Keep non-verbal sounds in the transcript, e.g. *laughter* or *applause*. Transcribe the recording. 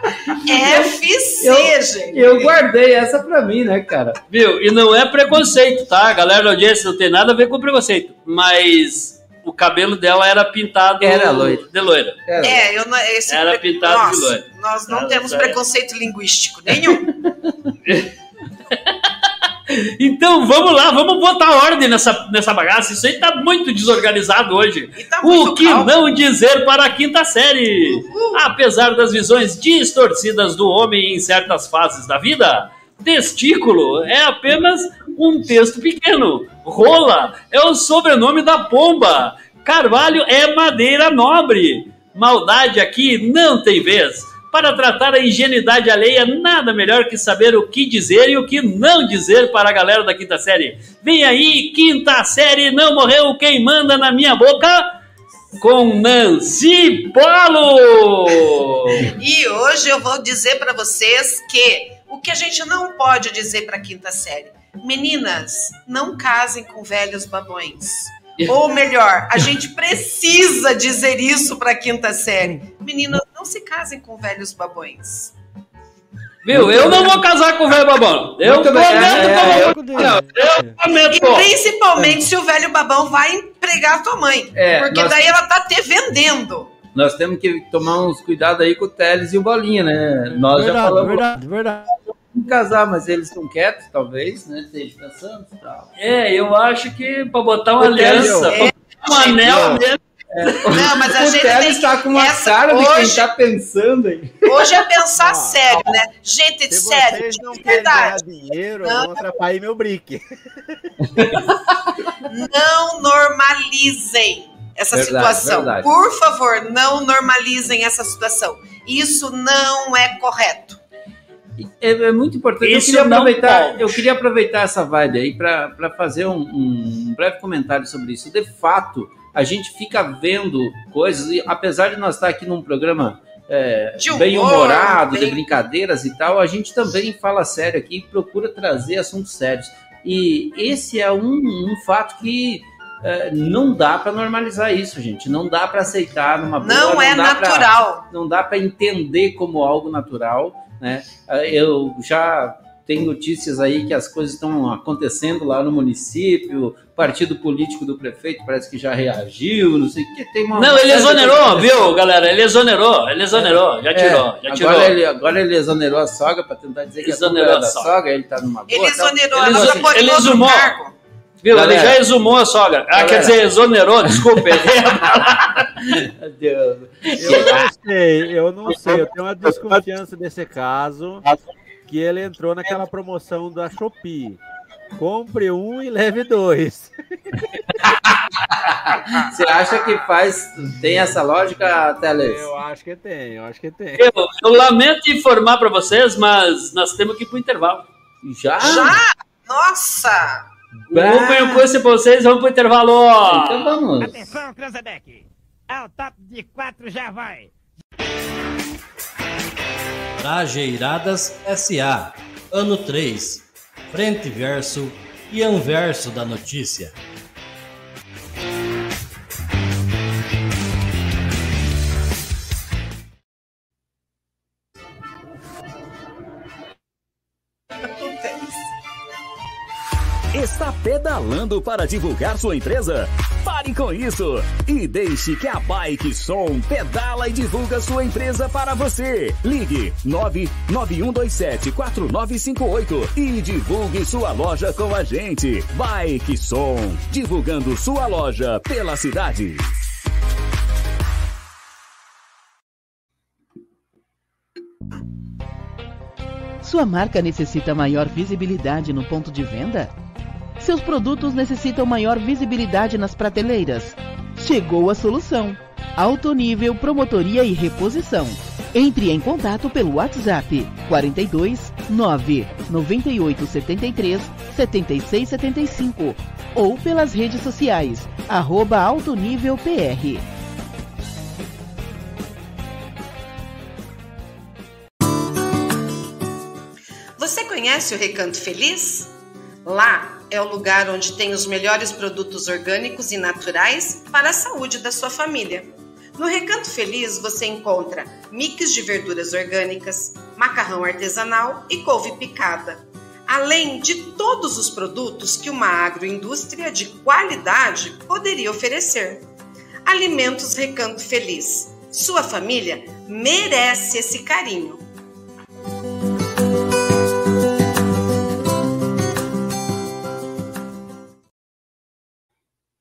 FC, Eu- gente. Eu guardei essa pra mim, né, cara? Viu? E não é preconceito, tá? Galera da audiência não tem nada a ver com preconceito. Mas o cabelo dela era pintado Era loiro. de loira. Era. É, eu não, esse Era pre- pintado nós, de loiro. Nós não Era temos sério. preconceito linguístico nenhum. *laughs* Então vamos lá, vamos botar ordem nessa, nessa bagaça. Isso aí tá muito desorganizado hoje. Tá muito O que calmo. não dizer para a quinta série? Apesar das visões distorcidas do homem em certas fases da vida, testículo é apenas um texto pequeno. Rola é o sobrenome da pomba. Carvalho é madeira nobre. Maldade aqui não tem vez. Para tratar a ingenuidade alheia, nada melhor que saber o que dizer e o que não dizer para a galera da quinta série. Vem aí, quinta série, não morreu quem manda na minha boca? Com Nancy Polo! E hoje eu vou dizer pra vocês que o que a gente não pode dizer pra quinta série. Meninas, não casem com velhos babões. Ou melhor, a gente precisa dizer isso pra quinta série. Meninas, não se casem com velhos babões. Viu? Eu não vou casar com o velho babão. Eu Muito prometo é, eu é, não eu- E principalmente se o velho babão vai empregar a tua mãe. É, porque nós- daí ela tá te vendendo. Nós temos que tomar uns cuidados aí com o Teles e o Bolinha, né? Nós já verdade, falamos verdade, verdade. casar, mas eles estão quietos, talvez, né? Esteja pensando e tal. É, eu acho que pra botar uma aliança, É, pra botar um anel mesmo. Não, mas a o gente tem está com uma essa- cara de quem hoje- tá pensando aí. Hoje é pensar Ah, sério, né? Gente, Se sério, vocês não querem ganhar verdade. dinheiro, Não. vão atrapalhar meu brick. Não normalizem essa Verdade, situação. verdade. Por favor, não normalizem essa situação. Isso não é correto. É, é muito importante. Eu queria, aproveitar, pode. eu queria aproveitar essa vibe aí para fazer um, um breve comentário sobre isso. De fato, a gente fica vendo coisas, e apesar de nós estar aqui num programa é, De humor, bem humorado, de bem- brincadeiras e tal, a gente também fala sério aqui e procura trazer assuntos sérios. E esse é um, um fato que é, não dá para normalizar isso, gente. Não dá para aceitar numa boa. Não, é dá pra- natural. não dá para entender como algo natural, né? Eu já tenho notícias aí que as coisas estão acontecendo lá no município, o partido político do prefeito parece que já reagiu, não sei o que. Tem uma, Não, ele exonerou, viu, galera? Ele exonerou, ele exonerou, já É, tirou, já tirou. Agora ele, agora ele exonerou a sogra para tentar dizer que Exonerou a a sogra. sogra, ele tá numa boa. Ele tal. exonerou Ele ela pôr ele outro exumou. Viu? Galera. Ele já exumou a sogra. Ah, Galera. quer dizer, exonerou, desculpa. Meu *laughs* Deus. Eu não sei, eu não sei. Eu tenho uma desconfiança desse caso que ele entrou naquela promoção da Shopee. Compre um e leve dois. *laughs* Você acha que faz tem essa lógica, Teles? Eu acho que tem, eu acho que tem. eu, eu lamento informar para vocês, mas nós temos que ir pro intervalo. Já? Já? Nossa! Vamos pôr um coisa pra vocês, vamos pro intervalo. Então vamos. Atenção, Cranzebeck. Ao top de quatro já vai. Trajeiradas SA. Ano 3. Frente verso e anverso da notícia. Está pedalando para divulgar sua empresa? Pare com isso e deixe que a Bike Som pedala e divulga sua empresa para você. Ligue 991274958 e divulgue sua loja com a gente. Bike Som, divulgando sua loja pela cidade. Sua marca necessita maior visibilidade no ponto de venda? Seus produtos necessitam maior visibilidade nas prateleiras? Chegou a solução! Alto nível promotoria e reposição. Entre em contato pelo WhatsApp 42 9 98 73 76 75 ou pelas redes sociais arroba Alto Nível PR. Você conhece o Recanto Feliz? Lá é o lugar onde tem os melhores produtos orgânicos e naturais para a saúde da sua família. No Recanto Feliz você encontra mix de verduras orgânicas, macarrão artesanal e couve picada, além de todos os produtos que uma agroindústria de qualidade poderia oferecer. Alimentos Recanto Feliz. Sua família merece esse carinho.